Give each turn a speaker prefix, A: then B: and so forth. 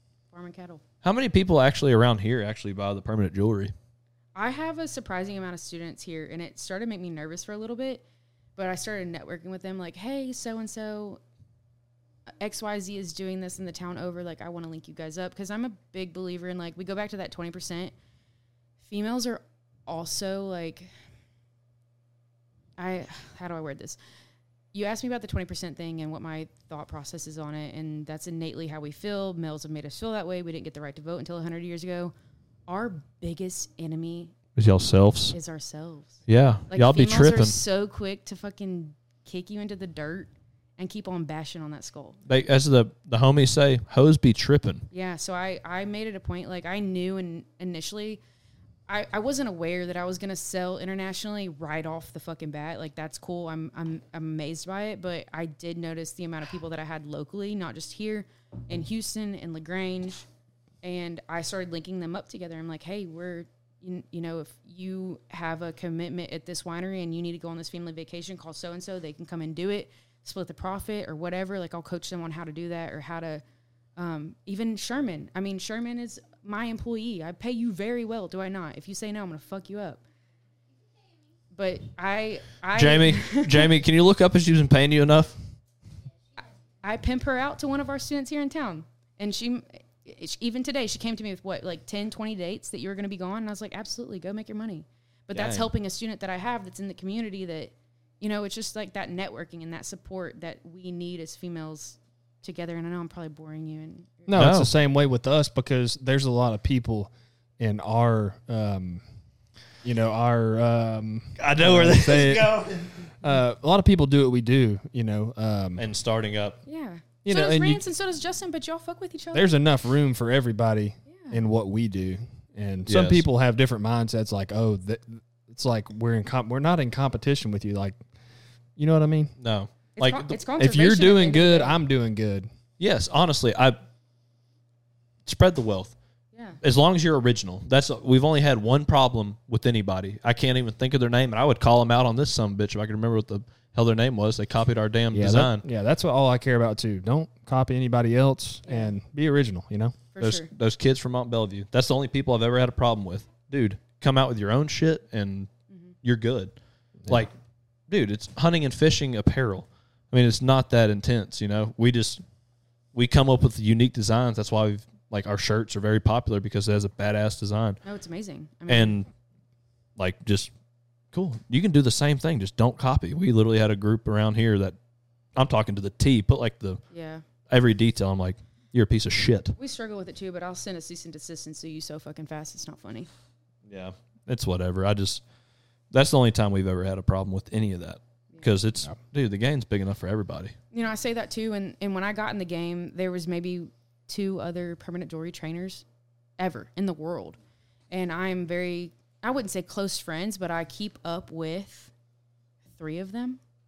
A: Farming cattle.
B: How many people actually around here actually buy the permanent jewelry?
A: I have a surprising amount of students here, and it started to make me nervous for a little bit. But I started networking with them, like, hey, so and so, X Y Z is doing this in the town over. Like, I want to link you guys up because I'm a big believer in like we go back to that twenty percent. Females are also like, I how do I word this? You asked me about the twenty percent thing and what my thought process is on it, and that's innately how we feel. Males have made us feel that way. We didn't get the right to vote until hundred years ago. Our biggest enemy
B: Is y'all selves?
A: is ourselves.
B: Yeah,
A: Like
B: y'all be
A: females
B: tripping.
A: are so quick to fucking kick you into the dirt and keep on bashing on that skull.
B: they, as the the homies say, hoes be tripping.
A: Yeah, so I I made it a point like I knew and initially I, I wasn't aware that I was gonna sell internationally right off the fucking bat. Like that's cool. I'm I'm amazed by it, but I did notice the amount of people that I had locally, not just here in Houston and Lagrange, and I started linking them up together. I'm like, hey, we're you, you know if you have a commitment at this winery and you need to go on this family vacation, call so and so. They can come and do it, split the profit or whatever. Like I'll coach them on how to do that or how to um, even Sherman. I mean, Sherman is my employee. I pay you very well, do I not? If you say no, I'm gonna fuck you up. But I, I
B: Jamie, Jamie, can you look up if she was paying you enough?
A: I pimp her out to one of our students here in town. And she, even today, she came to me with what, like 10, 20 dates that you were going to be gone. And I was like, absolutely, go make your money. But that's
B: Dang.
A: helping a student that I have that's in the community that, you know, it's just like that networking and that support that we need as females together. And I know I'm probably boring you. And
C: No,
B: No.
C: it's the same way with us because there's a lot of people in our, um, you know, our. Um,
B: I know where this is going.
C: uh, a lot of people do what we do. You know, um,
B: And starting up,
A: yeah.
C: You
A: so
C: know,
A: does
C: and you-
A: Rance and so does Justin, but y'all fuck with each other.
C: there's enough room for everybody in what we do. And some
B: Yes.
C: people have different mindsets. Like, oh, th- it's like we're in comp- we're not in competition with you. Like, you know what I mean?
B: no,
A: It's
B: like
A: con-
B: the-
A: it's
C: If you're
A: conservation at the
C: doing
A: end of the
C: good,
A: day.
C: I'm doing good.
B: yes, honestly, I spread the wealth.
A: yeah.
B: as long as you're original. That's we've only had one problem with anybody. I can't even think of their name, and I would call them out on this some bitch if I could remember what the hell their name was. They copied our damn
C: Yeah,
B: design.
C: That, yeah, that's what all I care about too. Don't copy anybody else and be original. You know.
A: For
B: those
A: sure.
B: those kids from Mount Bellevue. That's the only people I've ever had a problem with. Dude, come out with your own shit and
A: Mm-hmm.
B: you're good. Like, dude, it's hunting and fishing apparel. I mean, it's not that intense, you know. We just we come up with unique designs. That's why we've like our shirts are very popular because it has a badass design.
A: No, it's amazing. I mean,
B: and like just cool. You can do the same thing, just don't copy. We literally had a group around here that I'm talking to the T, put like the
A: yeah.
B: every detail. I'm like, you're a piece of shit.
A: We struggle with it too, but I'll send a cease and desist and sue you so fucking fast. It's not funny.
B: Yeah, it's whatever. I just that's the only time we've ever had a problem with any of that because it's dude, the game's big enough for everybody.
A: You know, I say that too. And, and when I got in the game, there was maybe two other permanent jewelry trainers ever in the world. And I'm very, I wouldn't say close friends, but I keep up with three of them.